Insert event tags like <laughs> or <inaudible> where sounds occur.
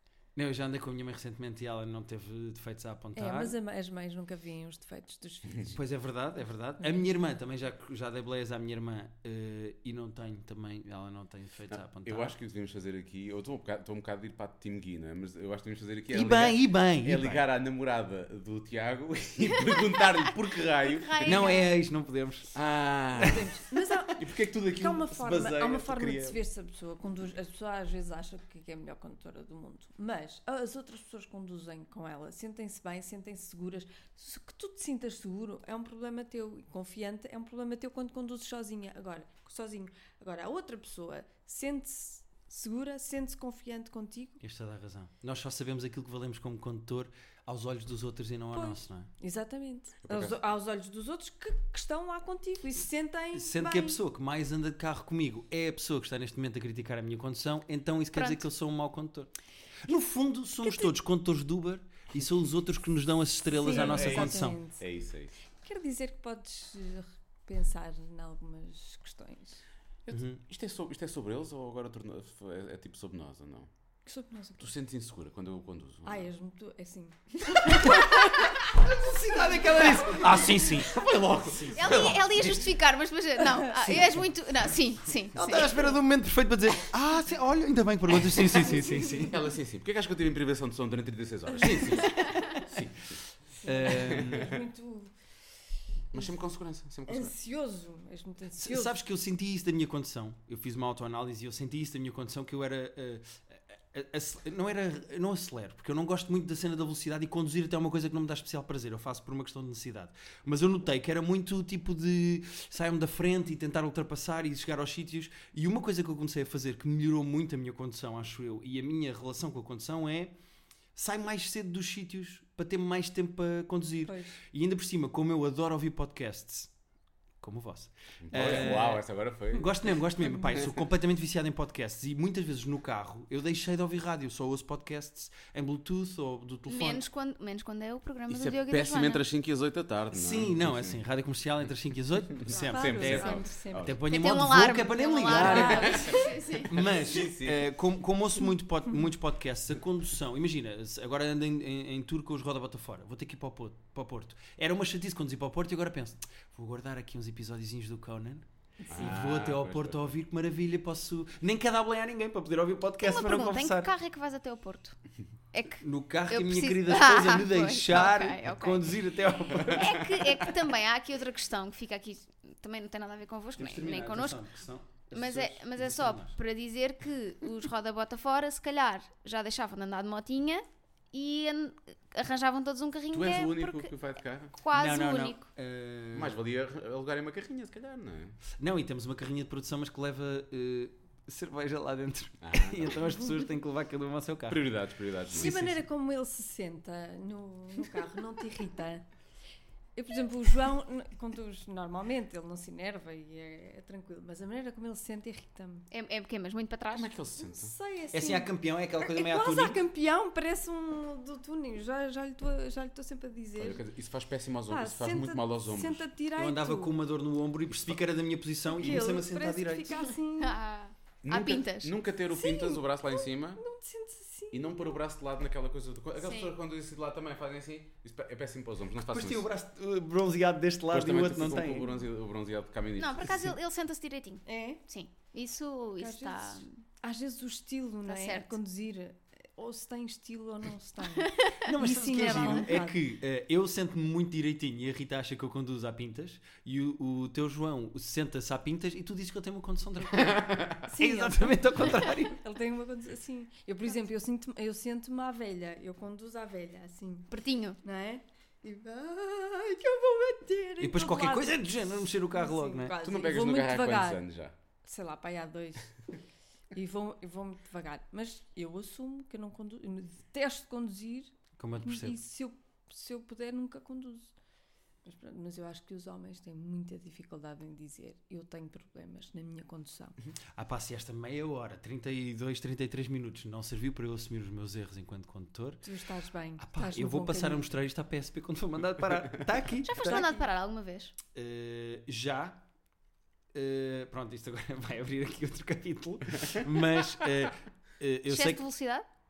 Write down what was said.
Não, eu já andei com a minha mãe recentemente e ela não teve defeitos a apontar. É, mas a ma- as mães nunca veem os defeitos dos filhos. Pois é verdade, é verdade. A Não. minha irmã também já, já dei beleza à minha irmã eh, e não tenho também, ela não tem defeitos a apontar. Eu acho que devíamos fazer aqui. Eu estou um bocado, estou um bocado de ir para a Team Gui, não é? Mas eu acho que devíamos fazer aqui. é e ligar- bem, e bem, É e ligar à namorada do Tiago <laughs> e perguntar-lhe por que raio. bem. Não é ex, não podemos. Ah! Mas há, E porquê é que tudo porque há aquilo uma se forma, baseia há uma se forma cria? de se ver se a pessoa conduz. A pessoa às vezes acha que é a melhor condutora do mundo, mas as outras pessoas conduzem com ela, sentem-se bem, sentem-se seguras. Se que tu te sintas seguro é um problema teu e confiante é um problema teu quando conduzes sozinha. Agora, sozinho. Agora, a outra pessoa sente-se segura, sente-se confiante contigo. Este dá razão. Nós só sabemos aquilo que valemos como condutor aos olhos dos outros e não ao Pois. nosso, não é? Exatamente. por Aos, acaso- aos olhos dos outros que, que estão lá contigo e se sentem. Sendo bem. que a pessoa que mais anda de carro comigo é a pessoa que está neste momento a criticar a minha condução, então isso quer dizer Pronto. que eu sou um mau condutor. No fundo, somos todos condutores de Uber e são os outros que nos dão as estrelas Sim, à nossa é isso. condução. exatamente. É isso, é isso. Quer dizer que podes eh, pensar em algumas questões. Isto é, sobre, isto é sobre eles ou agora tornou- é, é tipo sobre nós ou não? Que sobre nós aqui. Tu sentes insegura quando eu conduzo? Ai, és muito. É assim. Cidade é que ela disse. Ah, sim, sim. Foi logo. Ela ia, ela ia justificar, mas depois. Não, ah, és muito. Não, sim, sim. Ela sim. estava à espera do momento perfeito para dizer. Ah, sim, olha, ainda bem que perguntas. <laughs> Sim, sim, sim, sim. sim. Ela, sim, sim. Porquê é que acho que eu tive em privação de som durante 36 horas? Sim, sim. sim, sim. Ahm, És muito Mas sempre com segurança. Sempre com segurança. ansioso. És muito S- ansioso. Sabes que eu senti isso da minha condição. Eu fiz uma autoanálise e eu senti isso da minha condição que eu era. eh, eh, ac- não era. Não acelero, porque eu não gosto muito da cena da velocidade e conduzir até é uma coisa que não me dá especial prazer. Eu faço por uma questão de necessidade. Mas eu notei que era muito tipo de saiam da frente e tentar ultrapassar e chegar aos sítios. E uma coisa que eu comecei a fazer que melhorou muito a minha condição, acho eu, e a minha relação com a condição é. Sai mais cedo dos sítios para ter mais tempo para conduzir. Pois. E ainda por cima, como eu adoro ouvir podcasts, como o vosso, Olha, Eh, Uau, essa agora foi. Gosto mesmo, gosto mesmo. Pá, eu sou completamente viciado em podcasts e muitas vezes no carro eu deixei de ouvir rádio, só ouço podcasts em Bluetooth ou do telefone. Menos quando, menos quando é o programa Isso do é Diogo e da péssimo Joana. entre as 5 e as 8 da tarde, não é? Sim, não, é assim, rádio comercial entre as 5 e as 8, sempre. Claro, Sempre, sempre. sempre, sempre. sempre. Até Tem ponho em um modo alarme. voo, que é para tem nem um ligar. alarme. Sim, sim. <laughs> Mas, Sim, sim. eh, como, como ouço muito pod- muitos podcasts, a condução, imagina, se agora ando em, em, em tour com os Roda Bota Fora, vou ter que ir para o, Porto, para o Porto. Era uma chatice conduzir para o Porto e agora penso, vou guardar aqui uns episódiozinhos do Conan. e assim, Ah, vou até ao Ah, pois, é. Porto pois. a ouvir, que maravilha, posso nem cadablear ninguém para poder ouvir o Tenho podcast uma para não pergunta, em que conversar. carro é que vais até ao Porto? É que, No carro Eu que a minha preciso- querida esposa <laughs> Ah, me pois, deixar ok, ok. conduzir até ao Porto. é, que, é que também há aqui outra questão que fica aqui, também não tem nada a ver convosco, nem, nem connosco, mas é, mas é só para dizer que os Roda Bota Fora, se calhar, já deixavam de andar de motinha e an- arranjavam todos um carrinho Tu que és é o único porque- que vai de carro. quase não, o não, único. Não. Eh, Mais valia alugarem uma carrinha, se calhar, não é? não, e temos uma carrinha de produção, mas que leva eh, cerveja lá dentro. Ah, <laughs> e então as pessoas têm que levar cada uma ao seu carro. Prioridades, prioridades. não é? Se a maneira como ele se senta no, no carro não te irrita. Eu, por exemplo, o João n- conduz normalmente, ele não se enerva e é, é tranquilo, mas a maneira como ele se sente irrita-me. É, é porque, mas muito para trás. Como é que ele se Não sente? sei, é assim. É assim, há campeão, é aquela coisa é meio à quase a túnica. campeão, parece um do túnel. Já, já lhe estou sempre a Olha, quer dizer. dizer, Isso faz péssimo aos Pá, ombros, isso faz muito senta- mal aos ombros. Senta-te direito. Eu andava com uma dor no ombro e percebi que era da minha posição e Ele comecei-me a sentar parece que direito. Fica <laughs> assim, <laughs> Ah, Nunca- Há pintas. Nunca ter o pintas, o braço lá em cima, não te sentes assim. e não pôr o braço de lado naquela coisa. Do... Aquelas Sim. pessoas quando dizem de lado também fazem assim, isso é péssimo para os ombros, não façam Depois isso. tinha o braço eh, bronzeado deste Depois lado e também o outro não ficam com tem. O bronzeado, o bronzeado de caminho não, por acaso ele, ele senta-se direitinho. É? Sim. Isso Às tá- está. vezes- Às vezes o estilo, não Tá é? certo. A conduzir, ou se tem estilo ou não <laughs> se tem. Não, mas E sabe o sim, que é era à giro? É vontade. que eh, eu sento-me muito direitinho e a Rita acha que eu conduzo a pintas e o, o teu João senta-se a pintas e tu dizes que ele tem uma condução de <laughs> É <laughs> Sim, ele- exatamente ao <laughs> contrário. Ele tem uma condição assim. Eu, por exemplo, eu sinto- eu sinto-me à velha. Eu conduzo à velha, assim, Pertinho. não é? E vai, que eu vou bater. e depois em todo qualquer lado. coisa é do género, mexer o carro logo, Assim, não é? quase. Tu não E pegas vou no muito carro há devagar. quantos anos já? Sei lá, pai, <laughs> há dois. E vou, eu vou muito devagar. Mas eu assumo que eu não conduzo. Eu detesto conduzir Como eu te percebo. e se eu, se eu puder, nunca conduzo. Mas, pronto, mas eu acho que os homens têm muita dificuldade em dizer eu tenho problemas na minha condução. Ah pá, se esta meia hora, 32, 33 minutos, não serviu para eu assumir os meus erros enquanto condutor, Tu estás bem. ah pá, estás no eu vou bom passar a caminho. mostrar isto à PSP quando for mandado parar. <laughs> Está aqui. Já foste tá. mandado parar alguma vez? Eh, já. Eh, pronto, isto agora <laughs> vai abrir aqui outro capítulo. Mas eh, eh, eu Excesso sei de que. velocidade?